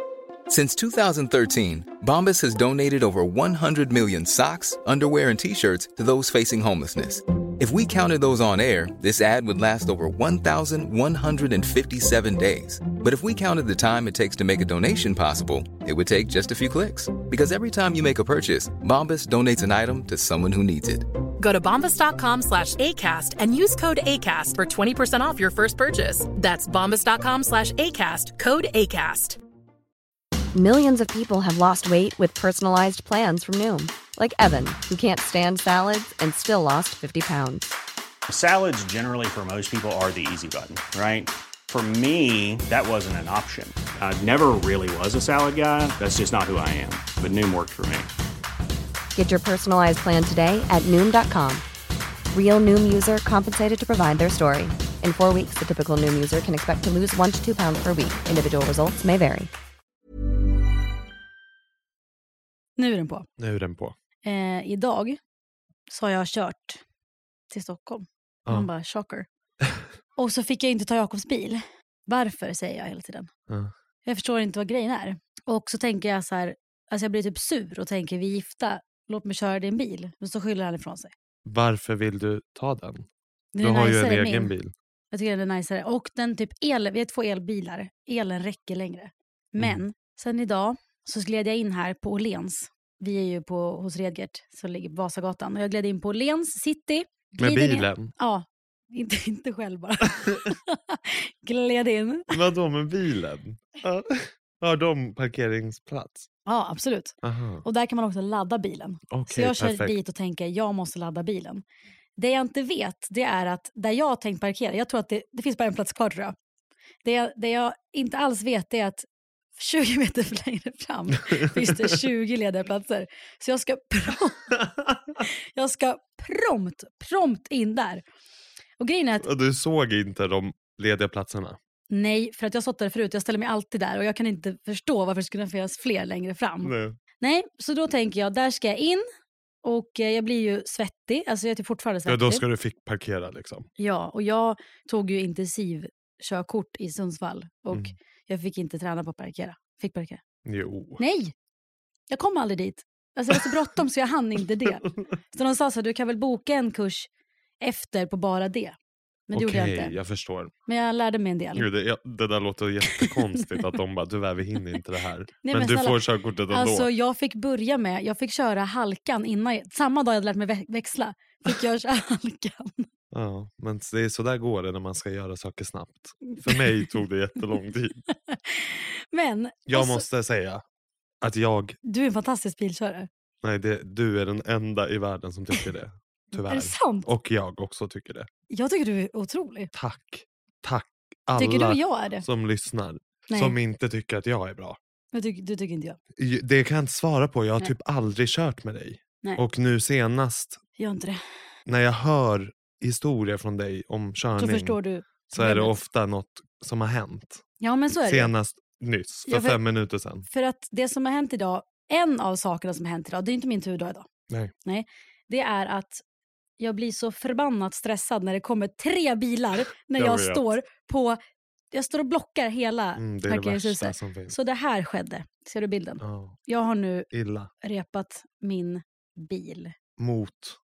Since 2013, Bombas has donated over 100 million socks, underwear, and t shirts to those facing homelessness. If we counted those on air, this ad would last over 1,157 days. But if we counted the time it takes to make a donation possible, it would take just a few clicks. Because every time you make a purchase, Bombas donates an item to someone who needs it. Go to bombas.com slash ACAST and use code ACAST for 20% off your first purchase. That's bombas.com slash ACAST, code ACAST. Millions of people have lost weight with personalized plans from Noom, like Evan, who can't stand salads and still lost 50 pounds. Salads, generally, for most people, are the easy button, right? For me, that wasn't an option. I never really was a salad guy. That's just not who I am. But Noom worked for me. Get your personalized plan today at Noom.com. Real Noom user compensated to provide their story. In four weeks, the typical Noom user can expect to lose one to two pounds per week. Individual results may vary. Nu är den på. Nu är den på. Eh, idag så har jag kört till Stockholm. Ja. Man bara shocker. Och så fick jag inte ta Jakobs bil. Varför säger jag hela tiden. Ja. Jag förstår inte vad grejen är. Och så tänker jag så här, alltså jag blir typ sur och tänker vi är gifta, låt mig köra din bil. Men så skyller han ifrån sig. Varför vill du ta den? Den Du är har ju en najsare än min. egen bil. Jag tycker den är najsare. Och den typ el, vi har två elbilar. Elen räcker Mm. längre. Men sen idag så gled jag in här på Åhléns. Vi är ju på, hos Redgert som ligger på Vasagatan. Och jag gled in på Åhléns city. Med glider ner- bilen? Ja, inte, inte själv bara. gled in. Vadå med bilen? Ja. Har de parkeringsplats? Ja, absolut. Aha. Och där kan man också ladda bilen. så Okej, jag kör perfekt. dit och tänker jag måste ladda bilen. Det jag inte vet det är att där jag har tänkt parkera, jag tror att det, det finns bara en plats kvar tror jag. Det, jag. det jag inte alls vet det är att 20 meter längre fram finns det 20 lediga platser. Så jag ska, prom- jag ska prompt, prompt in där. Och grejen är att Och du såg inte de lediga platserna? nej, för att jag har stått där förut, jag ställer mig alltid där och jag kan inte förstå varför det skulle finnas fler längre fram. Nej. Nej, så då tänker jag, där ska jag in. Och eh, jag blir ju svettig, alltså jag är typ fortfarande Ja, svettig. då ska du fick parkera liksom. Ja, och jag tog ju intensivkörkort i Sundsvall och Mm. jag fick inte träna på att parkera. Fick parkera. Jo. Nej! Jag kom aldrig dit. Alltså jag var så bråttom så jag hann inte det. Så de sa så här, du kan väl boka en kurs efter på bara det. Men det gjorde Okej, jag inte. jag förstår. Men jag lärde mig en del. Gud, det, ja, det där låter jättekonstigt att de bara tyvärr vi hinner inte det här. men, men du snälla, får körkortet ändå. Alltså jag fick börja med, jag fick köra halkan innan, jag- samma dag jag hade lärt mig vä- växla fick jag köra halkan. Ja, men det är så där går det när man ska göra saker snabbt. För mig tog det jättelång tid. Men Jag och så- måste säga att jag, du är en fantastisk bilkörare. nej det, du är den enda i världen som tycker det. Är Tyvärr. det sant? Och jag också tycker det. Jag tycker du är otrolig. Tack. Tack alla Tycker du jag är det? som lyssnar Nej, som inte tycker att jag är bra. men du, du tycker inte jag. Ju- Det kan jag inte svara på. Jag har Nej. typ aldrig kört med dig. Nej. Och nu senast Gör inte det. när jag hör historier från dig om Då körning förstår du. så är det problemet. ofta något som har hänt. Ja, men så är det. Senast nyss, för Ja, för- fem minuter sedan. För att det som har hänt idag, en av sakerna som har hänt idag, det är inte min turdag idag. Nej. Nej. Det är att jag blir så förbannat stressad när det kommer tre bilar när Jag jag, vet. står på, jag står och blockar hela Mm, det är det värsta parkeringshuset. som finns. Så det här skedde. Ser du bilden? Ja, Jag har nu illa. repat min bil. Mot